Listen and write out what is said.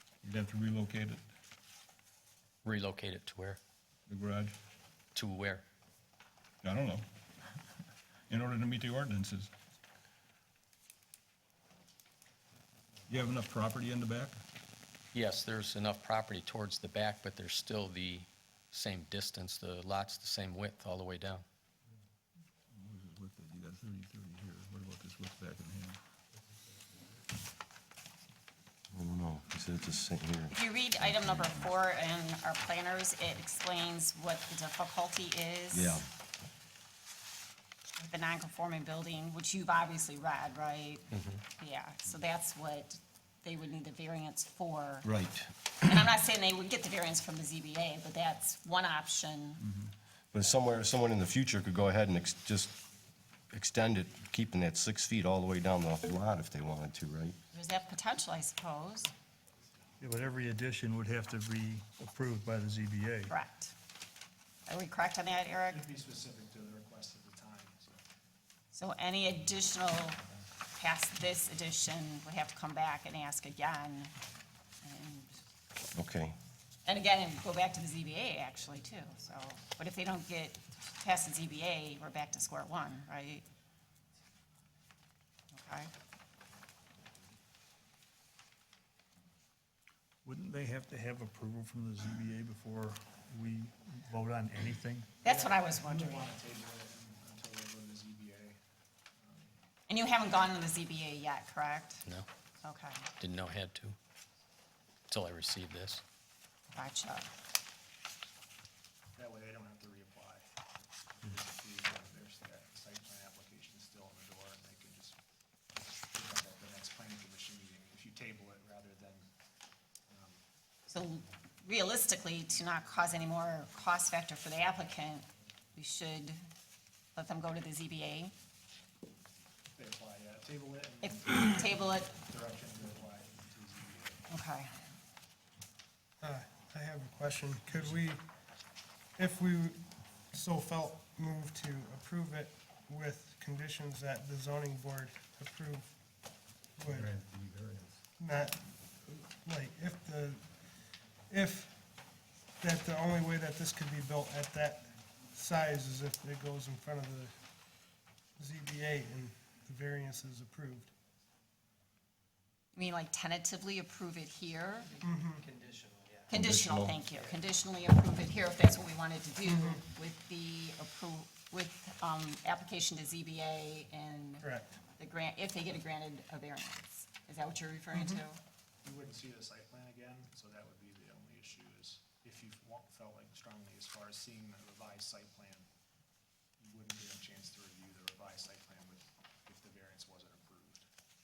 you'd have to relocate it, relocate it to where? the garage. To where? I don't know. In order to meet the ordinances. You have enough property in the back? Yes, there's enough property towards the back, but there's still the same distance, the lot's the same width all the way down. Where's his width at? You got thirty, thirty here. What about this width back in here? I don't know, he said it's just sitting here. If you read item number four in our planners, it explains what the difficulty is. Yeah. with The non-conforming building, which you've obviously read, right? Mm-hmm. Yeah, so that's what they would need the variance for. Right. And I'm not saying they would get the variance from the ZBA, but that's one option. Mm-hmm. But somewhere, someone in the future could go ahead and ex- just extend it, keeping that six feet all the way down the lot if they wanted to, right? There's that potential, I suppose. Yeah, but every addition would have to be approved by the ZBA. Correct. Are we correct on that, Eric? Be specific to the request at the time, so. So any additional past this addition would have to come back and ask again. And Okay, And again, go back to the ZBA actually too, so, but if they don't get past the ZBA, we're back to square one, right? Okay, Wouldn't they have to have approval from the ZBA before we vote on anything? that's what I was We wondering. want to table it until we go to the ZBA. And you haven't gone to the ZBA yet, correct? No, Okay, didn't know had to, until I received this. gotcha. That way they don't have to reapply. Just see whether Their sta- site plan application is still on the door, and they can just pick up at the next planning commission meeting if you table it rather than, um, So realistically, to not cause any more cost factor for the applicant, we should let them go to the ZBA. they apply, yeah, table it and If, table it, direct them to apply to the ZBA. okay. Uh, I have a question. Could we, if we so felt moved to approve it with conditions that the zoning board approve would not, like, if the, if, that the only way that this could be built at that size is if it goes in front of the ZBA and the variance is approved. You mean like tentatively approve it here? Conditional, Mm-hmm. yeah. Conditional, thank you. Conditionally approve it here if that's what we wanted to do Mm-hmm. with the appro, with, um, application to ZBA and Correct. the grant, if they get a granted a variance. Is that what you're referring Mm-hmm. to? You wouldn't see the site plan again, so that would be the only issue is if you wa- felt like strongly as far as seeing the revised site plan, you wouldn't get a chance to review the revised site plan with, if the variance wasn't approved.